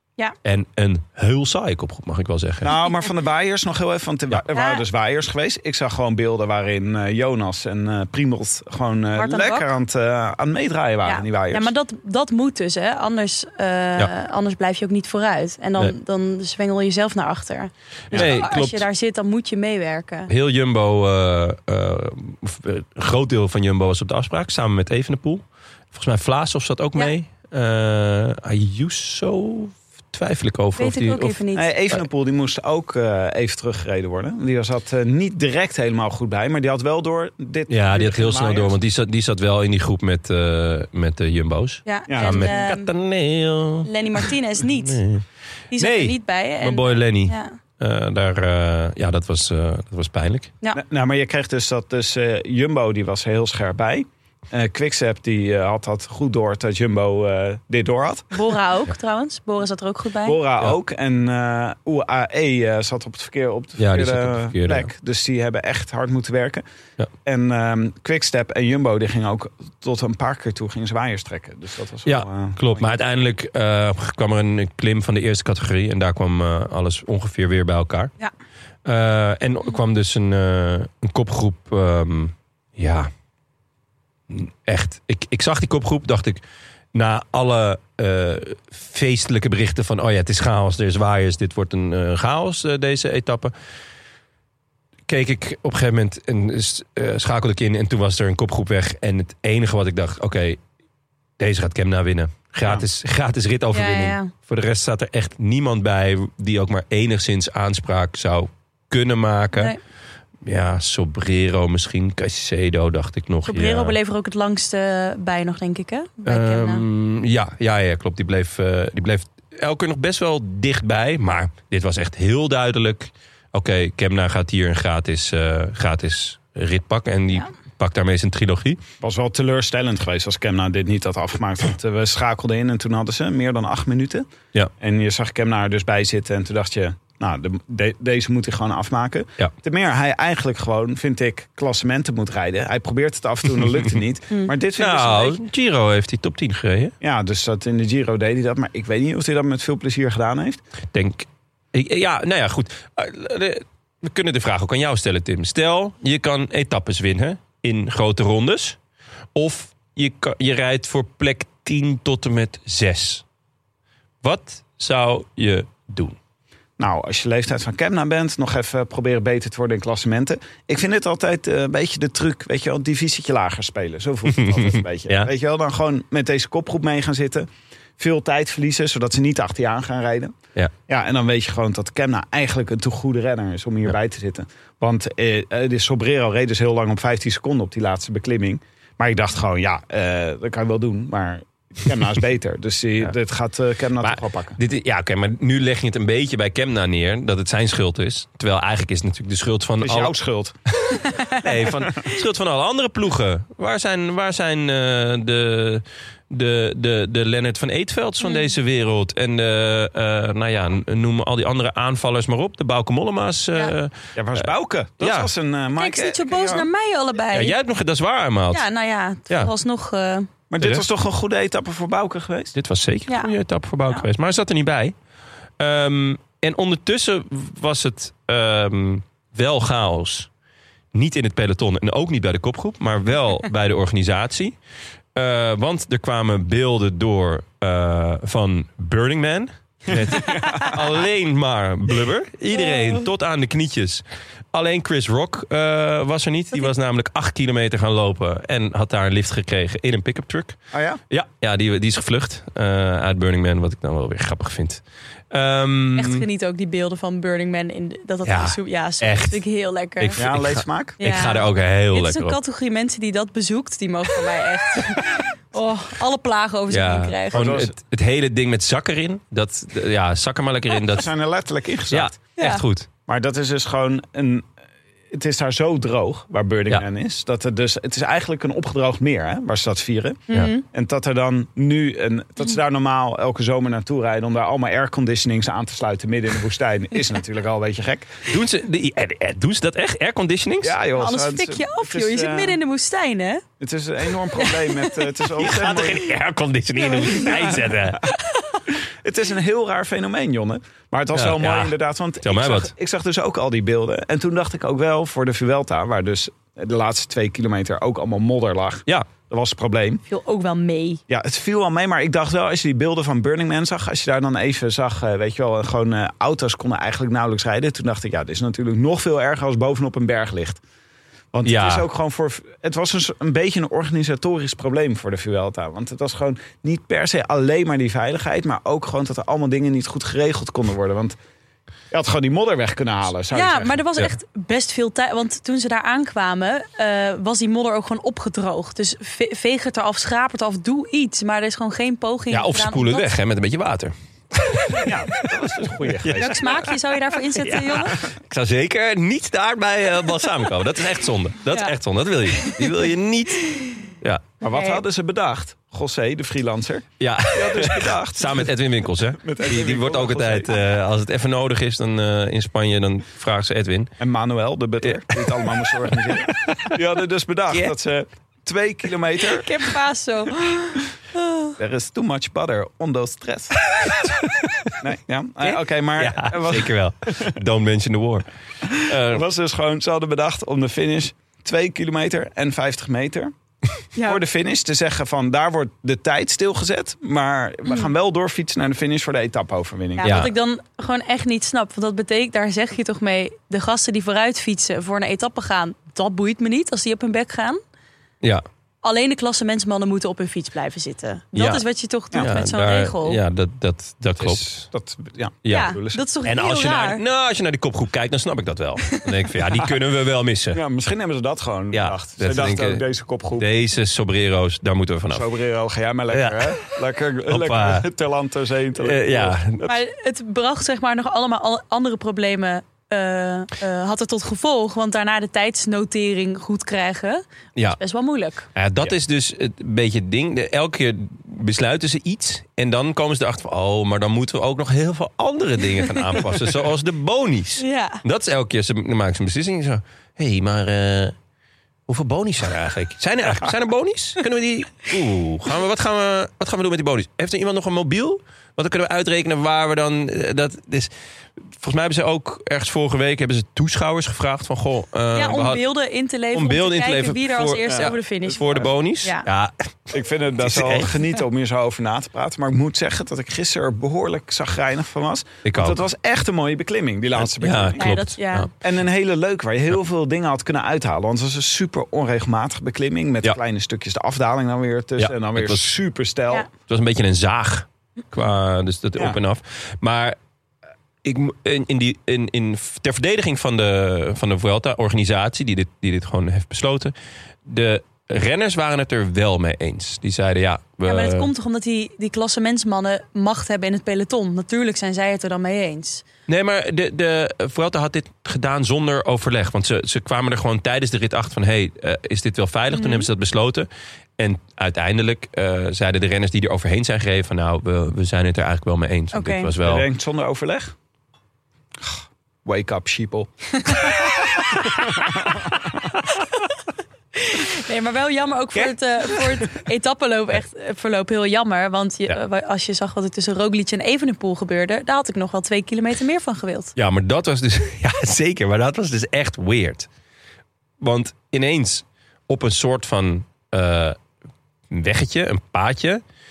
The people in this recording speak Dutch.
Ja. En een heel saaie kopgroep, mag ik wel zeggen. Nou, maar van de waaiers nog heel even. Want er, Ja. waren dus waaiers geweest. Ik zag gewoon beelden waarin eh, Jonas en eh Primelt gewoon eh, lekker aan het, eh, aan meedraaien waren, Ja. die waaiers. ja, maar dat, dat moet dus, hè. Anders, eh, Ja. anders blijf je ook niet vooruit. En dan, Nee. dan zwengel je zelf naar achter. Dus Nee, als klopt. je daar zit, dan moet je meewerken. Heel Jumbo, eh, eh, eh, een groot deel van Jumbo was op de afspraak, samen met Evenepoel. Volgens mij Vlaasov zat ook Ja. mee. Eh Ayuso twijfel ik over. Weet of ik die, ook of- even niet. Nee, Evenepoel die moest ook eh, even teruggereden worden. Die zat eh, niet direct helemaal goed bij, maar die had wel door dit. Ja, die had heel snel door, want die zat, die zat wel in die groep met, eh, met de Jumbo's. ja, Ja, en met Cataneo. Lenny Martinez niet. Nee. Die zat Nee, er niet bij. Mijn boy Lenny. ja. Eh, daar, ja, dat was, eh, dat was pijnlijk. Ja. Nou, Nou, maar je kreeg dus dat dus, eh, Jumbo die was heel scherp bij. Eh Quickstep die eh, had dat goed door dat Jumbo eh, dit door had. Bora ook trouwens. Bora zat er ook goed bij. Bora Ja. ook. En eh UAE eh, zat op, het verkeer, op de Ja, die verkeerde, zat op de verkeerde, plek. Dus die hebben echt hard moeten werken. Ja. En ehm, Quickstep en Jumbo die gingen ook tot een paar keer toe gingen zwaaiers trekken. Dus dat was Ja, wel, eh, Klopt, maar uiteindelijk eh, kwam er een klim van de eerste categorie. En daar kwam eh, alles ongeveer weer bij elkaar. Ja. Eh, en kwam dus een, eh, een kopgroep. ehm, ja, echt. Ik, ik zag die kopgroep, dacht ik. Na alle eh, feestelijke berichten van... oh ja, het is chaos, er is waaiers, dit wordt een eh, chaos, eh, deze etappe. Keek ik op een gegeven moment en schakelde ik in... en toen was er een kopgroep weg. En het enige wat ik dacht, oké, deze gaat Kemna winnen. Gratis, gratis ritoverwinning. Ja, ja, ja. Voor de rest staat er echt niemand bij die ook maar enigszins aanspraak zou kunnen maken. Nee. Ja, Sobrero misschien, Caicedo dacht ik nog. Sobrero ja. bleef er ook het langste bij nog, denk ik, hè? Bij. Ehm, ja, ja, ja, klopt. Die bleef, eh, die bleef elke keer nog best wel dichtbij. Maar dit was echt heel duidelijk. Oké, Kemna gaat hier een gratis, eh, gratis rit pakken. En die Ja. pakt daarmee zijn trilogie. was wel teleurstellend geweest als Kemna dit niet had afgemaakt. Want eh, we schakelden in en toen hadden ze meer dan acht minuten. Ja. En je zag Kemna er dus bij zitten en toen dacht je... Nou, de, de- deze moet hij gewoon afmaken. Ja. Ten meer hij eigenlijk gewoon, vind ik, klassementen moet rijden. Hij probeert het af en toe en dat lukt het niet. Maar dit vind ik dus Nou, beetje- Giro heeft hij top 10 gereden. Ja, dus dat in de Giro deed hij dat. Maar ik weet niet of hij dat met veel plezier gedaan heeft. denk. Ik, ja, nou ja, goed. Eh, We kunnen de vraag ook aan jou stellen, Tim. Stel, je kan etappes winnen in grote rondes. Of je, kan, je rijdt voor plek 10 tot en met 6. Wat zou je doen? Nou, als je leeftijd van Kemna bent, nog even proberen beter te worden in klassementen. Ik vind het altijd eh, een beetje de truc, weet je wel, divisietje lager spelen. Zo voelt het altijd een beetje. Ja. Weet je wel, dan gewoon met deze kopgroep mee gaan zitten. Veel tijd verliezen, zodat ze niet achter je aan gaan rijden. Ja. Ja, en dan weet je gewoon dat Kemna eigenlijk een te goede renner is om hierbij te zitten. Want eh, eh, de Sobrero reed dus heel lang op 15 seconden op die laatste beklimming. Maar ik dacht gewoon, ja, eh, dat kan je wel doen. Maar Kemna is beter. Dus die, Ja. dit gaat eh, Kemna Maar toch wel pakken. Dit, ja, oké, maar nu leg je het een beetje bij Kemna neer dat het zijn schuld is. Terwijl eigenlijk is het natuurlijk de schuld van Het is alle- jouw schuld. Nee, van schuld van alle andere ploegen. Waar zijn, waar zijn eh, de, de, de, de Lennart van Eetvelds van deze wereld? En de, eh, nou ja, noem al die andere aanvallers maar op. De Bauke Mollema's. eh, Ja. ja. Ja, waar is Bouke? Dat ja. was een uh, Mike. Kijk, niet zo boos ja. naar mij allebei. jij hebt nog, dat is waar, Maat. Ja, nou ja, het Ja. was nog. Maar dit was toch een goede etappe voor Bouke geweest? Dit was zeker Ja. een goede etappe voor Bouke Ja. geweest. Maar hij zat er niet bij. Ehm, en ondertussen was het ehm, wel chaos. Niet in het peloton en ook niet bij de kopgroep, maar wel bij de organisatie. Eh, want er kwamen beelden door eh, van Burning Man. Met alleen maar blubber. Iedereen tot aan de knietjes. Alleen Chris Rock eh, was er niet. Die was namelijk acht kilometer gaan lopen. En had daar een lift gekregen in een pick-up truck. Oh ja? Ja, ja die, die is gevlucht eh, uit Burning Man. Wat ik dan wel weer grappig vind. Ehm, echt geniet ook die beelden van Burning Man. In de- dat dat Ja, ja, soep, ja, soep echt. vind ik heel lekker. Ik- Ja, ga- leedsmaak? Ja. Ik ga er ook heel Dit is lekker een op. categorie mensen die dat bezoekt. Die mogen van mij echt oh, alle plagen over zich heen Ja, krijgen. gewoon Dat was- het, het hele ding met zak erin. Dat, ja, zak er maar lekker in. Ze Dat, zijn er letterlijk ja, ingezakt. Ja. echt goed. Maar dat is dus gewoon een... Het is daar zo droog, waar Burning Ja. Man is. Dat het, dus, het is eigenlijk een opgedroogd meer, hè, waar ze dat vieren. Ja. Mhm. En dat er dan nu... Een, dat ze daar normaal elke zomer naartoe rijden... om daar allemaal airconditionings aan te sluiten midden in de woestijn... is natuurlijk al een beetje gek. Doen ze, de, eh, eh, doen ze dat echt? Airconditionings? Ja, joh. Anders zo, het- fik je af, joh. Je zit eh, midden in de woestijn, hè? Het is een enorm probleem met... het, is Je gaat er geen airconditioning in de woestijn zetten. Het is een heel raar fenomeen, Jonne. Maar het was Ja, wel mooi ja. inderdaad. Want Tel ik mij zag, wat. ik zag dus ook al die beelden. En toen dacht ik ook wel voor de Vuelta... waar dus de laatste twee kilometer ook allemaal modder lag. Ja, Dat was het probleem. Viel ook wel mee. Ja, het viel wel mee. Maar ik dacht wel, als je die beelden van Burning Man zag... als je daar dan even zag, eh, weet je wel... gewoon eh, auto's konden eigenlijk nauwelijks rijden. Toen dacht ik, ja, dit is natuurlijk nog veel erger... als bovenop een berg ligt. Want Ja. het is ook gewoon voor. Het was een, een beetje een organisatorisch probleem voor de Vuelta. Want het was gewoon niet per se alleen maar die veiligheid. Maar ook gewoon dat er allemaal dingen niet goed geregeld konden worden. Want je had gewoon die modder weg kunnen halen. Zou je Ja, maar er was Ja. echt best veel tijd. Want toen ze daar aankwamen, eh, was die modder ook gewoon opgedroogd. Dus ve- veeg het eraf, schraap het af, doe iets. Maar er is gewoon geen poging ja of gedaan om spoelen weg hè, met een beetje water. Ja, dat was dus een goede geweest. Welk smaakje zou je daarvoor inzetten, Jonne? Ik zou zeker niet daar bij eh balsamico. Dat is echt zonde. Dat Ja. is echt zonde. Dat wil je. Die wil je niet. Ja. Maar wat Nee. hadden ze bedacht? José, de freelancer. Ja, dus bedacht. samen met Edwin Winkels, hè? Met Edwin die, die wordt ook altijd, eh, als het even nodig is dan, eh, in Spanje, dan vragen ze Edwin. En Manuel, de butler, die het allemaal moest organiseren. Die hadden dus bedacht Ja. dat ze twee kilometer... Ik heb paas zo. There is too much butter on those stress. nee, ja. Eh, Oké, maar Ja, er was, zeker wel. Don't mention the war. Eh, er was dus gewoon... Ze hadden bedacht om de finish twee kilometer en 50 meter... Ja. voor de finish te zeggen van daar wordt de tijd stilgezet. Maar we gaan wel doorfietsen naar de finish voor de etappe-overwinning. Ja, Ja. Wat ik dan gewoon echt niet snap. Want dat betekent, daar zeg je toch mee... de gasten die vooruit fietsen voor een etappe gaan... dat boeit me niet als die op hun bek gaan. Ja. Alleen de klassementsmannen moeten op hun fiets blijven zitten. Dat Ja. is wat je toch doet ja, met zo'n daar- regel. Ja, dat, dat, dat klopt. Dat, ja. Ja. Dat is toch En heel als je, raar. naar, nou, als je naar die kopgroep kijkt, dan snap ik dat wel. Dan denk ik van ja, die kunnen we wel missen. ja, misschien hebben ze dat gewoon Ja, bedacht. Ze dachten denken- ook deze kopgroep. Deze Sobrero's, daar moeten we vanaf. Sobrero, ga jij maar lekker, Ja. hè? Lekker, Hoppa. lekker Terland, Zee. Eh, ja, Maar het bracht zeg maar nog allemaal al- andere problemen. Eh, eh, had het tot gevolg. Want daarna de tijdsnotering goed krijgen. ja. Best wel moeilijk. Ja, dat is dus het beetje het ding. De- elke keer besluiten ze iets. En dan komen ze erachter van... oh, maar dan moeten we ook nog heel veel andere dingen gaan aanpassen. zoals de bonies. Ja. Dat is elke keer, ze, dan maken ze een beslissing. Zo, hé, hey, maar eh, hoeveel bonies zijn er eigenlijk? Zijn er eigenlijk zijn er bonies? Kunnen we die... Oeh, gaan we, wat, gaan we, wat gaan we doen met die bonies? Heeft er iemand nog een mobiel? Want dan kunnen we uitrekenen waar we dan... eh, dat, dus, volgens mij hebben ze ook ergens vorige week... hebben ze toeschouwers gevraagd van... Goh, eh, ja, om beelden in te leveren. om Om, beelden te in te leveren wie er als voor- eerste ja, over de finish voor de bonies. Ja. ja Ik vind het best is wel genieten om hier zo over na te praten. Maar ik moet zeggen dat ik gisteren er behoorlijk zagrijnig van was. ik Want ook. het was echt een mooie beklimming, die laatste Ja, beklimming. klopt. dat- ja. Ja. En een hele leuke waar je heel veel dingen had kunnen uithalen. Want het was een super onregelmatige beklimming. Met Ja. kleine stukjes de afdaling dan weer tussen. Ja, en dan het weer was- super stijl. Ja. Het was een beetje een zaag. Qua, dus dat Ja. op en af. Maar ik, in, in die, in, in, ter verdediging van de, van de Vuelta-organisatie, die dit, die dit gewoon heeft besloten. De renners waren het er wel mee eens. Die zeiden ja. We, Ja, maar dat komt toch omdat die, die klassementsmannen macht hebben in het peloton. Natuurlijk zijn zij het er dan mee eens. Nee, maar de, de Vuelta had dit gedaan zonder overleg. Want ze, ze kwamen er gewoon tijdens de rit achter van... hey, eh, is dit wel veilig? Mhm. Toen hebben ze dat besloten. En uiteindelijk eh, zeiden de renners die er overheen zijn gereden... van nou, we, we zijn het er eigenlijk wel mee eens. Dit was Je wel... denkt zonder overleg? Wake up, sheeple. Nee, maar wel jammer ook voor het, eh, voor het etappeloop. Echt eh, verloop heel jammer. Want je, Ja. eh, als je zag wat er tussen Roglic en Evenepoel gebeurde... daar had ik nog wel twee kilometer meer van gewild. Ja, maar dat was dus... Ja, zeker. Maar dat was dus echt weird. Want ineens op een soort van weggetje, een paadje...